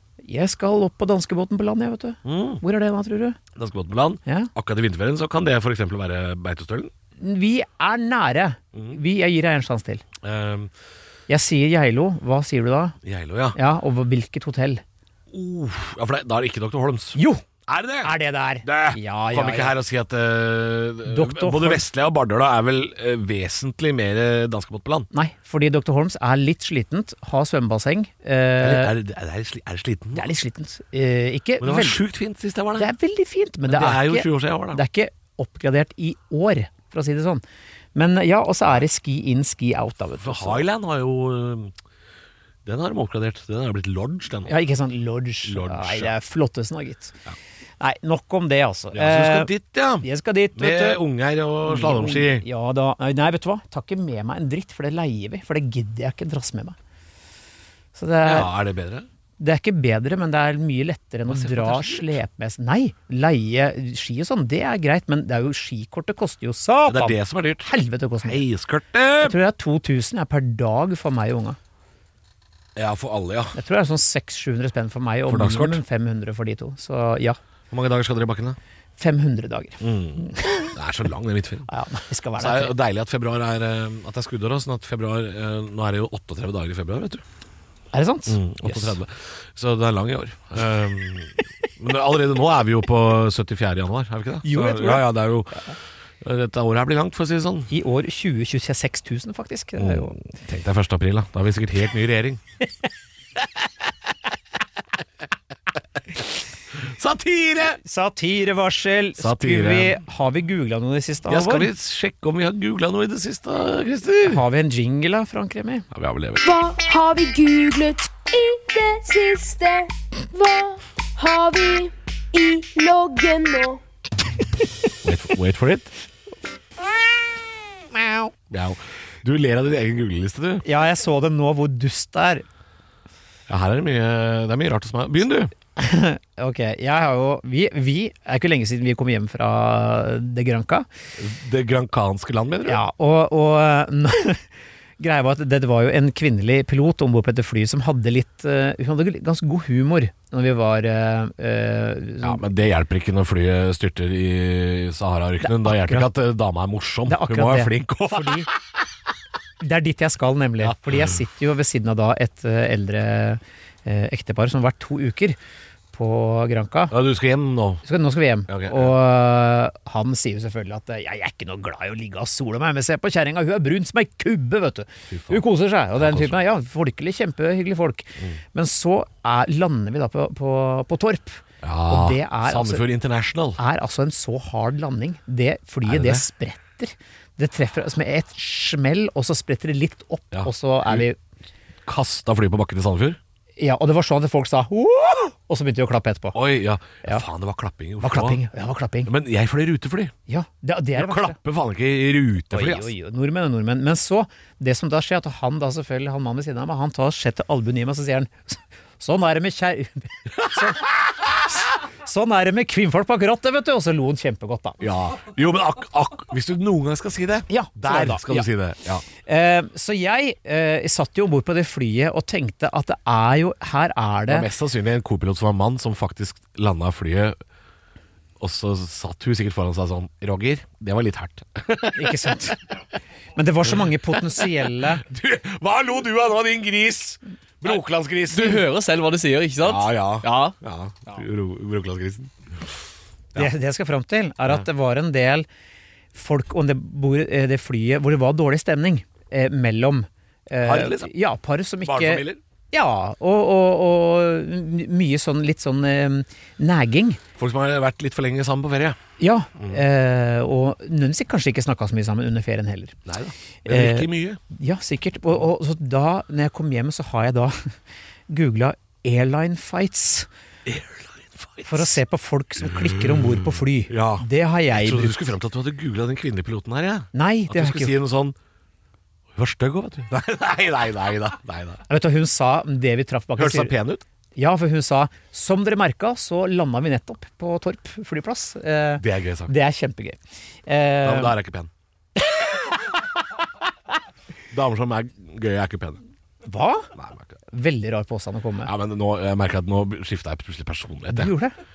Jeg skal opp på danskebåten på land, jeg, vet du. Mm. Hvor er det da, tror du? Danskebåten på land. Ja. Akkurat i vinterferien så kan det f.eks. være Beitostølen. Vi er nære. Mhm. Vi, jeg gir deg en sjanse til. Uh, Jeg sier Geilo. Hva sier du da? Geilo, ja. Ja, og hva- hvilket hotell? Uff, ja. For det, da er det ikke Dr. Holms. Jo! Er det det? Er det der? det? Ja, ja, Kom ikke ja. her og si at eh, Dr. både Holm- Vestlia og Bardøla er vel eh, vesentlig mer eh, danskebåt på land. Nei, fordi Dr. Holms er litt slitent. Har svømmebasseng. Eller Eh, er, det- er, det sli- er det sliten? det er litt slitent. Eh, ikke Men det var veldig sjukt fint sist jeg var Det der. er veldig fint, men det, det er er jo 20 ikke, år siden jeg var der. det er ikke oppgradert i år, for å si det sånn. Men ja, og så er det ski in, ski out, da, vet du. For Highland har jo eh, Den har de oppgradert. Den har blitt lodge, den. Ja, ikke sant. Lodge. Lodge, Nei, ja. det er flottesen, da, gitt. Nei, nok om det, altså. Ja, så du Eh, skal dit, ja. Jeg skal dit, Med vet du. Mm, unger og slalåmski. Ja da. Nei, vet du hva. Ta ikke med meg en dritt, for det leier vi. For det gidder jeg ikke drasse med meg. Så det er, Ja, er det bedre? det er ikke bedre, men det er mye lettere enn å ser for dra at det er så slepemess. Nei, leie ski og sånn, det er greit, men det er jo skikortet koster jo Det satan! er det som er dyrt. Helvete koster det. Jeg Heiskørtet! tror det er 2000 er per dag for meg og unga. Ja, for alle, ja. Jeg tror det er sånn 600-700 spenn for meg og For dagskort? minimum 500 for de to. Så ja, Hvor mange dager skal dere i bakken, da? 500 dager. Mm. Det er så lang, den midtferien. Ja, ja, vi skal Så være er der. det deilig at februar er eh, At det er skuddår også, Sånn at februar eh, Nå er det jo 38 dager i februar Vet du Er det sant? Mm, 38 Så det er lang i år um, Men allerede nå er vi jo på 74. januar Er vi ikke det? Jo, Så- jeg tror det. Ja, ja, det er jo Dette året her blir langt For å si det sånn I år 2026 000, faktisk. Det er jo Mm, Tenk deg 1. april da Da har vi sikkert helt ny regjering Satire! Satirevarsel! Satire. Skulle Vi, har vi googla noe i det siste? Ja, skal Halvor? vi sjekke om vi har googlet noe i det siste, Christer? Har vi en jingle, da, Frank Remi? Ja, vi har vel det vel. Hva har vi googlet i det siste? Hva har vi i loggen nå? Wait for, wait for it Mjau. Mjau. Du ler av din egen googleliste, du. Ja, jeg så det nå, hvor dust det er. Ja, her er det mye, det er mye rart hos meg. Begynn, du. Ok, jeg har jo Vi, vi det er ikke lenge siden vi kom hjem fra De Granca. Det grankanske land, mener du? Ja, og, og greia var at det var jo en kvinnelig pilot om bord på dette flyet som hadde litt eh, Hun hadde ganske god humor når vi var eh, eh, Ja, men Det hjelper ikke når flyet styrter i Sahara-ørkenen. Da hjelper ikke at eh, dama er morsom. Det er Hun må akkurat være det. flink òg. Det er dit jeg skal, nemlig. Ja. Fordi jeg sitter jo ved siden av da et eh, eldre eh, ektepar som har vært to uker på Granca. Ja, du skal hjem nå. Så nå skal vi hjem. Ja, ok, ja. Og øh, han sier jo selvfølgelig at øh, jeg er ikke noe glad i å ligge og sole meg, men se på kjerringa, hun er brun som ei kubbe, vet du. Fy Hun faen. koser seg. Og den koser Mm. typen, ja, folkelig, kjempehyggelige folk. Men så er, lander vi da på, på, på Torp. Og det er Ja, altså- Sandefjord International. Er altså en så hard landing. Det Er flyet, det det, det? spretter. Det treffer oss med et smell, og så spretter det litt opp, Ja. og så er vi Kasta flyet på bakken i Sandefjord? Ja, og det var sånn at folk sa «Wow!» og så begynte de å klappe etterpå. Oi, ja. Ja. ja. Faen, det var klapping i Det var Oslo. klapping. Ja, det var klapping. Men jeg fløy rutefly. Ja, det, det er Du det verste. klapper faen ikke i rutefly, Oi, ass. oi, oi, nordmenn og nordmenn. Men så, det som da skjer, at han da selvfølgelig, han mannen ved siden av meg, han tar sjette albuen i meg, så sier han "Så- Sånn er det med kjær... Sånn, sånn er det med kvinnfolk bak rattet, vet du! Og så lo han kjempegodt, da. Ja. Jo, men ak, ak, hvis du noen gang skal si det, Ja, så er det der da. skal du Ja. si det. Ja. Eh, så jeg eh, satt jo om bord på det flyet og tenkte at det er jo Her er Det det var mest sannsynlig en kopilot som var mann, som faktisk landa flyet. Og så satt hun sikkert foran seg sånn Roger, det var litt hardt. Ikke sant? Men det var så mange potensielle Du, hva lo du av nå, din gris? Brokelandsgrisen. Du hører selv hva du sier, ikke sant? Ja, ja. Ja. Ja, Bro- Brokelandsgrisen. Det, det jeg skal fram til, er at det var en del folk om det, bor, eh, det flyet hvor det var dårlig stemning eh, mellom eh, Par, liksom? Ja, par som ikke Barnefamilier. Ja, og, og, og my- mye sånn litt sånn eh, nagging. Folk som har vært litt for lenge sammen på ferie. Ja, Mm. eh, og nødvendigvis kanskje ikke snakka så mye sammen under ferien heller. Nei da. Men Eh, ikke mye. Ja, sikkert. Og, og så da, når jeg kom hjem, så har jeg da googla airline fights for å se på folk som klikker om bord på fly. Ja. Det har Jeg jeg trodde du brukt. skulle fram til at du hadde googla den kvinnelige piloten her, jeg. Nei, At du det har jeg skulle ikke si noe sånn Hun var stygg òg, vet du. Nei, nei, nei. nei, da. nei da. Jeg vet du, Hun sa det vi traff bak i Hørtes styret- han pen ut? Ja, for hun sa Som dere merka, så landa vi nettopp på Torp flyplass. Eh, Det er gøy sagt. det er kjempegøy. Ja, Eh, men da er jeg ikke pen. Damer som er gøy, er ikke pene. hva? Nei, de er ikke det. Veldig rar påstand å komme med. ja, men nå, jeg merker at nå skifta jeg plutselig personlighet. Du Jeg. gjorde det?